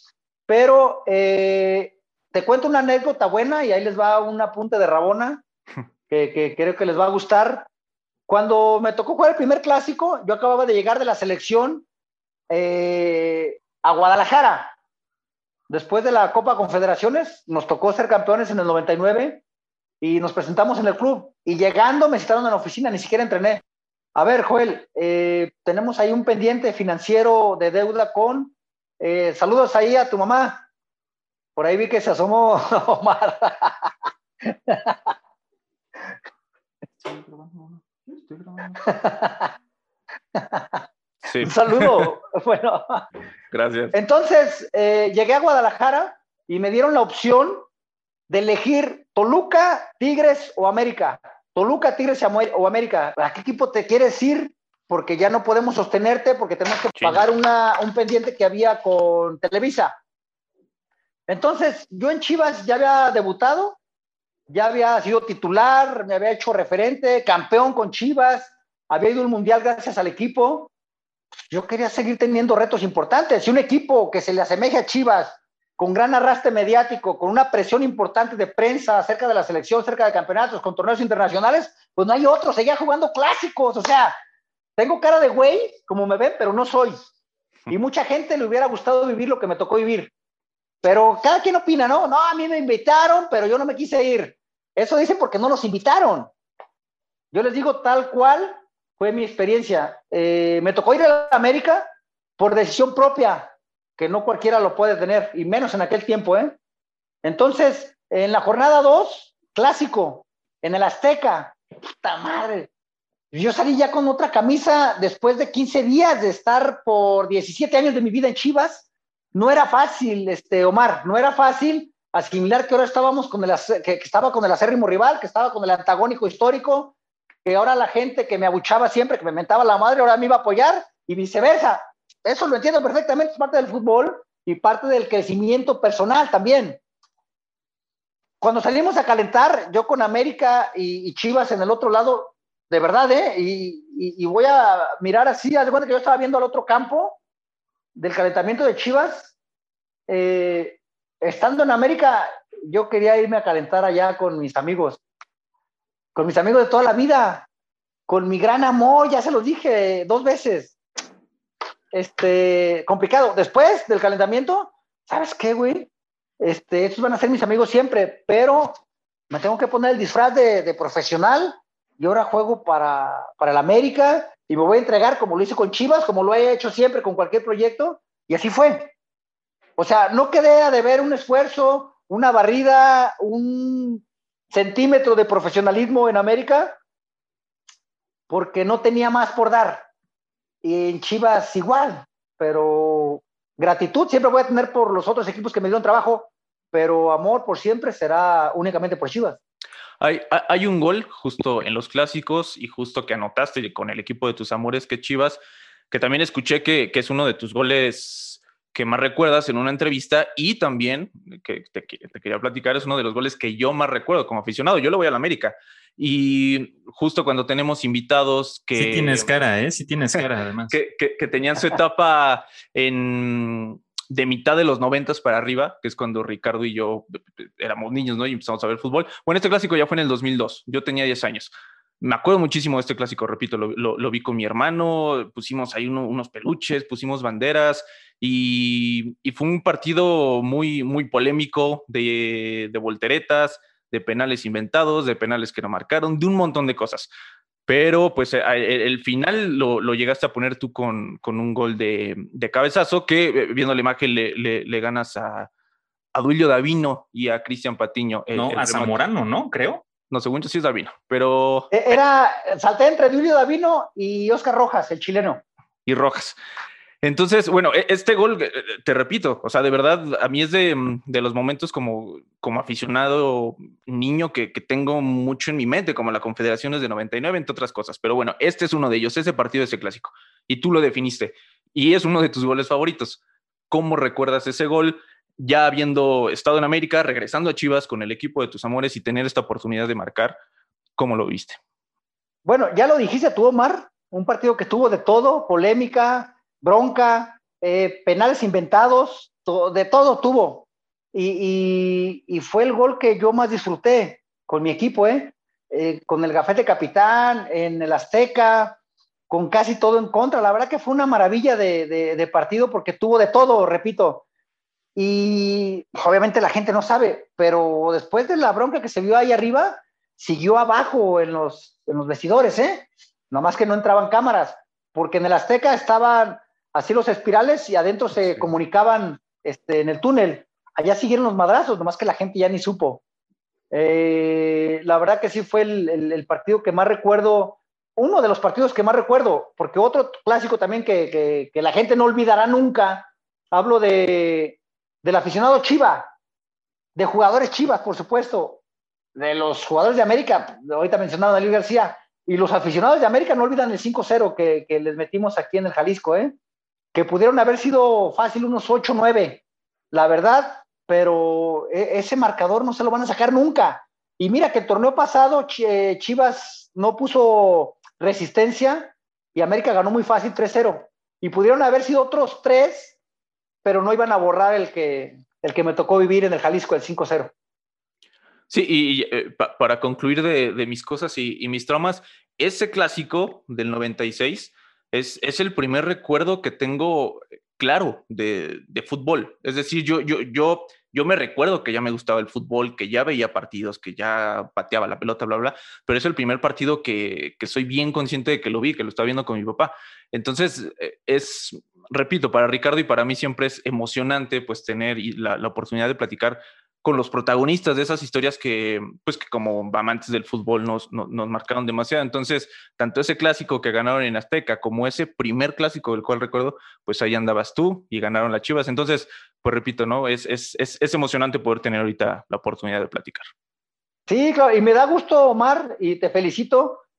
Pero eh, te cuento una anécdota buena y ahí les va un apunte de Rabona que, que, creo que les va a gustar. Cuando me tocó jugar el primer clásico, yo acababa de llegar de la selección eh, a Guadalajara. Después de la Copa Confederaciones, nos tocó ser campeones en el 99 y nos presentamos en el club. Y llegando me citaron en la oficina, ni siquiera entrené. A ver, Joel, eh, tenemos ahí un pendiente financiero de deuda con... Eh, saludos ahí a tu mamá. Por ahí vi que se asomó Omar. Estoy grabando. Estoy grabando. Sí. Un saludo. bueno. Gracias. Entonces, eh, llegué a Guadalajara y me dieron la opción de elegir Toluca, Tigres o América. Toluca, Tigres o América. ¿A qué equipo te quieres ir? Porque ya no podemos sostenerte porque tenemos que pagar una, un pendiente que había con Televisa. Entonces, yo en Chivas ya había debutado, ya había sido titular, me había hecho referente, campeón con Chivas, había ido al Mundial gracias al equipo. Yo quería seguir teniendo retos importantes. Si un equipo que se le asemeje a Chivas, con gran arrastre mediático, con una presión importante de prensa acerca de la selección, cerca de campeonatos, con torneos internacionales, pues no hay otro, seguía jugando clásicos, o sea, tengo cara de güey, como me ven, pero no soy. Y mucha gente le hubiera gustado vivir lo que me tocó vivir. Pero cada quien opina, ¿no? No, a mí me invitaron, pero yo no me quise ir. Eso dicen porque no nos invitaron. Yo les digo tal cual fue mi experiencia. Eh, me tocó ir a América por decisión propia, que no cualquiera lo puede tener, y menos en aquel tiempo, ¿eh? Entonces, en la jornada 2, clásico, en el Azteca, puta madre. Yo salí ya con otra camisa después de 15 días de estar por 17 años de mi vida en Chivas. No era fácil, este, Omar, no era fácil asimilar que ahora estábamos con el, que, que estaba con el acérrimo rival, que estaba con el antagónico histórico, que ahora la gente que me abuchaba siempre, que me mentaba la madre, ahora me iba a apoyar y viceversa eso lo entiendo perfectamente, es parte del fútbol y parte del crecimiento personal también. Cuando salimos a calentar, yo con América y, Chivas en el otro lado, de verdad, ¿eh? Y voy a mirar así, haz de cuenta que yo estaba viendo al otro campo del calentamiento de Chivas. Eh, estando en América, yo quería irme a calentar allá con mis amigos, con mis amigos de toda la vida, con mi gran amor, ya se los dije dos veces este, complicado. Después del calentamiento, ¿sabes qué, güey? Este, estos van a ser mis amigos siempre, pero me tengo que poner el disfraz de, profesional y ahora juego para, para el América y me voy a entregar como lo hice con Chivas, como lo he hecho siempre con cualquier proyecto, y así fue. O sea, no quedé a deber un esfuerzo, una barrida, un centímetro de profesionalismo en América, porque no tenía más por dar. Y en Chivas igual, pero gratitud siempre voy a tener por los otros equipos que me dieron trabajo, pero amor por siempre será únicamente por Chivas. Hay, hay, un gol justo en los clásicos y justo que anotaste con el equipo de tus amores que Chivas, que también escuché que, que es uno de tus goles que más recuerdas en una entrevista y también, que te, te, quería platicar, es uno de los goles que yo más recuerdo como aficionado. Yo le voy a la América y justo cuando tenemos invitados que... Sí tienes cara, ¿eh? Sí tienes cara, además. que, que, que tenían su etapa en, de mitad de los noventas para arriba, que es cuando Ricardo y yo éramos niños, ¿no? Y empezamos a ver fútbol. Bueno, este clásico ya fue en el 2002, yo tenía 10 años. Me acuerdo muchísimo de este clásico, repito, lo, lo, lo vi con mi hermano, pusimos ahí uno, unos peluches, pusimos banderas y, y, fue un partido muy, muy polémico de, de volteretas, de penales inventados, de penales que no marcaron, de un montón de cosas. Pero pues el, el final lo, lo, llegaste a poner tú con, con un gol de, de, cabezazo que viendo la imagen le, le, le ganas a, a Duilio Davino y a Cristian Patiño. El, no, el a Zamorano, ¿no? Creo. No, según yo sí es Davino, pero... Era, salté entre Duilio Davino y Oscar Rojas, el chileno. Y Rojas. Entonces, bueno, este gol, eh, te repito, o sea, de verdad, a mí es de, mm, de los momentos como, como aficionado niño que, que, tengo mucho en mi mente, como la Confederación es de 99, entre otras cosas. Pero bueno, este es uno de ellos, ese partido, ese clásico. Y tú lo definiste. y es uno de tus goles favoritos. ¿Cómo recuerdas ese gol? Ya habiendo estado en América, regresando a Chivas con el equipo de tus amores y tener esta oportunidad de marcar, ¿cómo lo viste? Bueno, ya lo dijiste tú, Omar, un partido que tuvo de todo, polémica, bronca, eh, penales inventados, de todo tuvo. Y, fue el gol que yo más disfruté con mi equipo, ¿eh? ¿eh? con el gafete capitán, en el Azteca, con casi todo en contra. La verdad que fue una maravilla de, partido porque tuvo de todo, repito. Y obviamente la gente no sabe, pero después de la bronca que se vio ahí arriba, siguió abajo en los, en los vestidores, ¿eh? Nomás que no entraban cámaras, porque en el Azteca estaban así los espirales y adentro se comunicaban este, en el túnel. Allá siguieron los madrazos, nomás que la gente ya ni supo. Eh, la verdad que sí fue el, partido que más recuerdo, uno de los partidos que más recuerdo, porque otro clásico también que, la gente no olvidará nunca, hablo de, del aficionado Chiva, de jugadores Chivas, por supuesto, de los jugadores de América, ahorita mencionado a García, y los aficionados de América no olvidan el 5-0 que, que, les metimos aquí en el Jalisco, ¿eh? que pudieron haber sido fácil unos 8-9, la verdad, pero e, ese marcador no se lo van a sacar nunca. Y mira que el torneo pasado eh, Chivas no puso resistencia y América ganó muy fácil 3-0. Y pudieron haber sido otros tres, pero no iban a borrar el que, el que me tocó vivir en el Jalisco, el 5-0. Sí, y, eh, para concluir de, mis cosas y, mis traumas, ese clásico del 96 es, es el primer recuerdo que tengo eh, claro de, de, fútbol. Es decir, yo, yo, yo me recuerdo que ya me gustaba el fútbol, que ya veía partidos, que ya pateaba la pelota, bla, bla, pero es el primer partido que, que soy bien consciente de que lo vi, que lo estaba viendo con mi papá. Entonces, eh, es, repito, para Ricardo y para mí siempre es emocionante pues tener la, la oportunidad de platicar con los protagonistas de esas historias que, pues, que como amantes del fútbol nos, nos, marcaron demasiado. Entonces, tanto ese clásico que ganaron en Azteca como ese primer clásico del cual recuerdo, pues ahí andabas tú y ganaron las Chivas. Entonces, pues repito, ¿no? Es, es, es, es emocionante poder tener ahorita la oportunidad de platicar. Sí, claro, y me da gusto, Omar, y te felicito